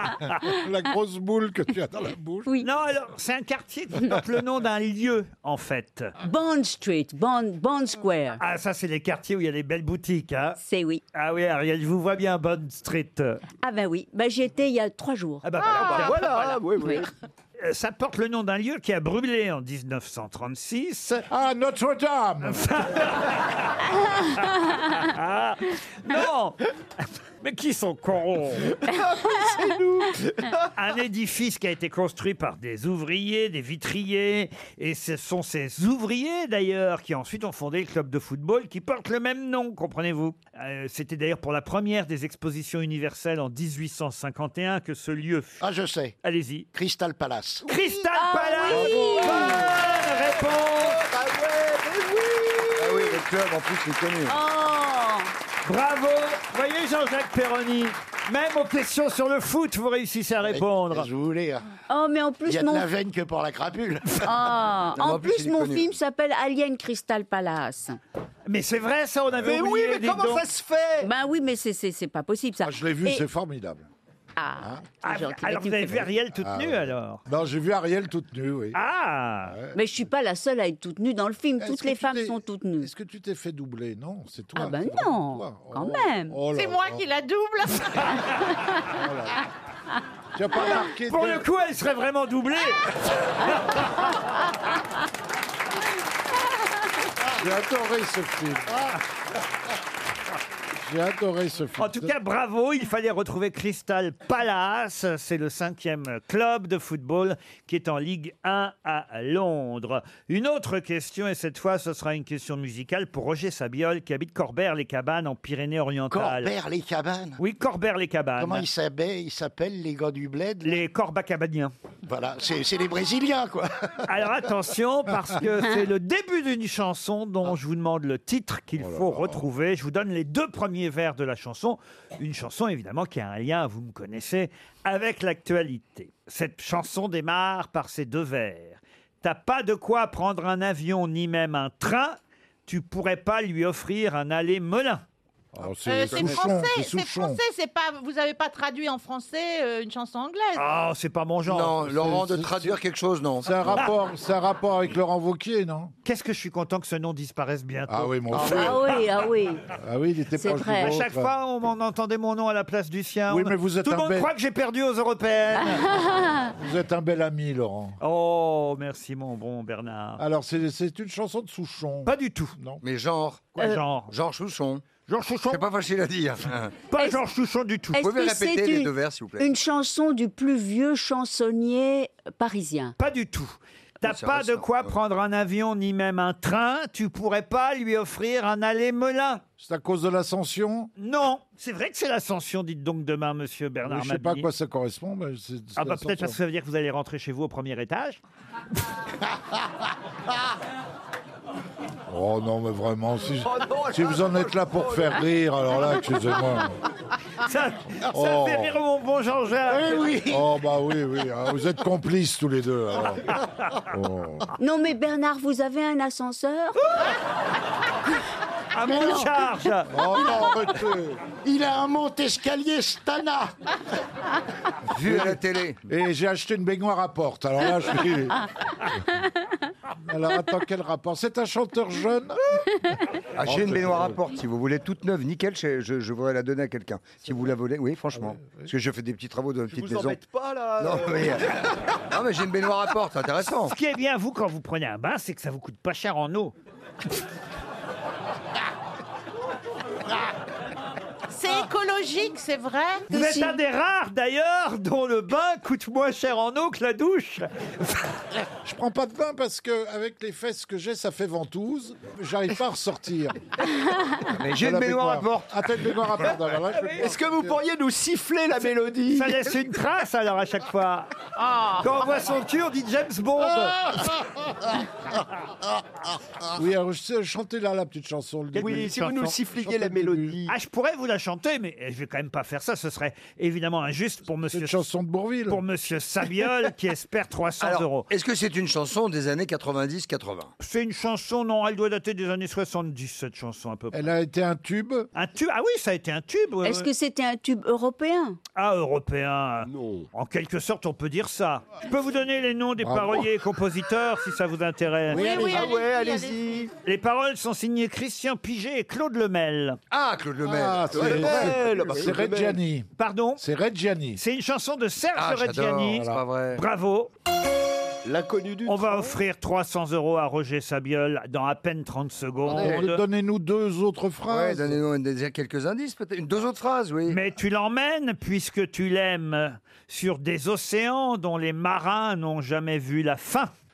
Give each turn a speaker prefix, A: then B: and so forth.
A: la grosse boule que tu as dans la bouche.
B: Oui.
C: Non, alors, c'est un quartier qui porte le nom d'un lieu, en fait.
B: Bond Street, Bond, Bond Square.
C: Ah, ça, c'est les quartiers où il y a les belles boutiques, hein
B: C'est oui.
C: Ah oui, Ariel, je vous vois bien, Bond Street.
B: Ah ben oui, ben, j'y étais il y a trois jours.
C: Ah bah,
D: Ah,
C: voilà.
D: voilà, oui, oui.
C: Euh, Ça porte le nom d'un lieu qui a brûlé en 1936.
A: Ah, Notre-Dame
C: Non Mais qui sont cons
D: C'est nous.
C: Un édifice qui a été construit par des ouvriers, des vitriers, et ce sont ces ouvriers d'ailleurs qui ensuite ont fondé le club de football qui porte le même nom, comprenez-vous Euh, C'était d'ailleurs pour la première des expositions universelles en 1851 que ce lieu fut.
E: Ah, je sais.
C: Allez-y.
E: Crystal Palace.
C: Crystal
B: Ah
C: Palace
B: oui
C: Bonne réponse
D: Ah ouais, mais oui.
F: Ah oui, les clubs en plus, c'est connu.
B: Oh
C: Bravo Voyez Jean-Jacques Perroni même aux questions sur le foot, vous réussissez à répondre.
E: Je voulais.
B: Oh, mais en
E: Il y
B: plus,
E: a de
B: mon,
E: la veine que pour la crapule.
B: Ah,
F: Non, mais en
B: en
F: plus,
B: plus,
F: il est
B: mon
F: connu.
B: film s'appelle Alien Crystal Palace.
C: Mais c'est vrai, ça, on avait
D: Mais oui,
C: oublié.
D: mais
C: dites
D: comment
C: donc.
D: ça se fait
B: Ben oui, mais c'est- c'est c'est pas possible, ça.
A: Ah, Je l'ai vu,
B: Et-
A: c'est formidable.
B: Ah,
C: Ah,
B: c'est gentil,
C: alors
B: mais tu
C: vous avez
B: me
C: vu
B: fais
C: Ariel toute
A: Ah,
C: nue,
A: ouais.
C: alors
A: Non, j'ai vu Ariel toute nue, oui.
C: Ah
B: rire. Mais je suis pas la seule à être toute nue dans le film.
A: Euh, Est-ce
B: Toutes
A: que
B: les
A: tu
B: femmes
A: t'es-
B: sont toutes nues.
A: Est-ce que tu t'es fait doubler Non, c'est toi.
B: Ah ben
A: c'est vraiment
B: non,
A: toi.
B: quand même.
G: C'est
A: Oh là
G: moi
A: là.
G: qui la double Euh,
A: Tu as pas marqué
C: Pour
A: de-
E: Ah.
D: Oh
C: le coup, elle serait vraiment doublée
A: J'ai adoré ce film. J'ai adoré ce film.
C: En tout cas, bravo, il fallait retrouver Crystal Palace. C'est le cinquième club de football qui est en Ligue 1 à Londres. Une autre question, et cette fois, ce sera une question musicale pour Roger Sabiol qui habite Corbert-les-Cabanes en Pyrénées-Orientales.
E: Corbert-les-Cabanes
C: Oui, Corbert-les-Cabanes.
E: Comment ils s'appellent, ils s'appellent, les gars du bled là
C: Les Corbacabaniens.
E: Voilà, c'est c'est les Brésiliens, quoi.
C: Alors attention, parce que c'est le début d'une chanson dont je vous demande le titre qu'il
A: Oh
C: faut retrouver. Je vous donne les deux premiers vers de la chanson. Une chanson, évidemment, qui a un lien, vous me connaissez, avec l'actualité. Cette chanson démarre par ces deux vers. T'as pas de quoi prendre un avion ni même un train, tu pourrais pas lui offrir un aller melin.
A: Ah,
G: Euh, c'est français, c'est français, c'est pas. Vous avez pas traduit en français euh, une chanson anglaise.
C: Ah, c'est pas mon genre.
F: Non, Laurent, de traduire quelque chose, non.
A: C'est un rapport, c'est un rapport avec Laurent Vauquier, non
C: Qu'est-ce que je suis content que ce nom disparaisse bientôt. bah
A: Ah oui, mon
B: Ah oui, ah oui.
A: Ah oui, il était
B: C'est
A: proche du
B: vrai.
C: À
A: vôtre.
C: chaque fois, on m'en entendait mon nom à la place du sien.
A: Oui,
C: On-
A: mais vous êtes
C: Tout le
A: un
C: monde
A: bel-
C: croit que j'ai perdu aux européennes.
A: Vous êtes un bel ami, Laurent.
C: oh, merci mon bon Bernard.
A: Alors, c'est c'est une chanson de Souchon.
C: Pas du tout.
A: Non.
F: Mais genre.
C: Quoi, Euh, genre
F: Genre Chouchon.
C: Genre Chouchon
F: C'est pas facile à dire.
C: Pas Georges Souchon du tout.
B: Est-ce
F: Vous pouvez
B: que
F: répéter
B: c'est
F: les
B: une-
F: deux vers, s'il vous plaît
B: Une chanson du plus vieux chansonnier parisien.
C: Pas du tout. T'as
F: ça
C: pas de
F: ressemble,
C: quoi prendre un avion ni même un train. Tu pourrais pas lui offrir un aller melin.
A: C'est à cause de l'ascension
C: Non, c'est vrai que c'est l'ascension. Dites donc demain, Monsieur Bernard.
A: Je sais pas à
C: Mabille.
A: quoi ça correspond, mais c'est c'est
C: Ah bah peut-être
A: l'ascension.
C: parce que ça veut dire que vous allez rentrer chez vous au premier étage.
A: Oh non, mais vraiment, si,
D: Oh non,
A: si vous en êtes là pour faire rire, alors là, excusez-moi.
C: Oh Ça, ça
A: Oh.
C: fait rire mon bon Jean-Jacques.
A: Oh bah oui, oui, hein, vous êtes complices tous les deux. alors. Oh.
B: Non mais Bernard, vous avez un ascenseur
C: À mon charge.
A: Oh non, arrêtez
E: Il a un monte-escalier Stana.
F: Vu à la télé.
A: Et j'ai acheté une baignoire à porte, alors là, je suis... Alors attends, quel rapport C'est un chanteur jeune
D: Oh,
F: Achetez Ah, une baignoire à porte, si vous voulez, toute neuve, nickel, je, je, je voudrais la donner à quelqu'un. Si vous la volez, oui,
D: Ah
F: franchement. Parce que je fais des petits travaux dans une petite
D: Vous en
F: maison.
D: mettez pas, là
F: Non,
D: euh,
F: mais, non, mais j'ai une baignoire à porte, intéressant.
C: Ce qui est bien, vous, quand vous prenez un bain, c'est que ça vous coûte pas cher en eau.
G: C'est écologique, c'est vrai.
C: Vous êtes un des rares, d'ailleurs, dont le bain coûte moins cher en eau que la douche.
A: Je prends pas de bain parce que avec les fesses que j'ai, ça fait ventouse. J'arrive pas à ressortir.
F: Mais j'ai
A: À la
F: une baignoire à porte. Ah
A: Ah, t'as une baignoire à porte. alors là, je vais
D: Est-ce que vous pourriez nous siffler la mélodie
C: Ça laisse une trace, alors, à chaque fois. Ah. Quand on voit son cul, on dit James Bond.
A: pas- Ah. Oui, alors je sais chanter là la petite chanson. le début.
D: Oui, si vous
C: chanson.
D: nous siffliez
A: Chanson
D: la
A: du début.
D: mélodie.
C: Ah, je pourrais vous la chanter, mais je vais quand même pas faire ça. Ce serait évidemment injuste pour
A: C'est
C: Monsieur
A: une chanson de Bourville.
C: pour Monsieur Sabiol qui espère 300 euros.
F: Alors, est-ce que c'est une chanson des années 90-80
C: C'est une chanson, non, elle doit dater des années 70, cette chanson à peu près.
A: Elle a été un tube.
C: Un tube, ah oui, ça a été un tube. ouais,
B: Est-ce
C: ouais.
B: que c'était un tube européen
C: Ah, européen. En quelque sorte, on peut dire ça. Je peux vous donner les noms des
A: Bravo.
C: paroliers et compositeurs si ça vous intéresse.
G: Oui, oui,
D: ah ouais,
G: allez-y,
D: allez-y.
C: Les paroles sont signées Christian Piget et Claude Lemel.
F: Ah, Claude Lemel.
A: Ah, c'est
D: Ouais, belle, bah,
A: c'est
D: c'est belle.
A: Reggiani.
C: Pardon
A: C'est Reggiani.
C: C'est une chanson de Serge
F: Ah, j'adore,
C: Reggiani.
F: c'est pas vrai.
C: Bravo.
D: L'inconnu du
C: On va offrir 300 euros à Roger Sabiol dans à peine 30 secondes.
A: Donnez-nous deux autres
F: Ouais,
A: phrases.
F: donnez-nous déjà quelques indices, peut-être. Une- Deux autres phrases, oui.
C: Mais tu l'emmènes, puisque tu l'aimes, sur des océans dont les marins n'ont jamais vu la fin.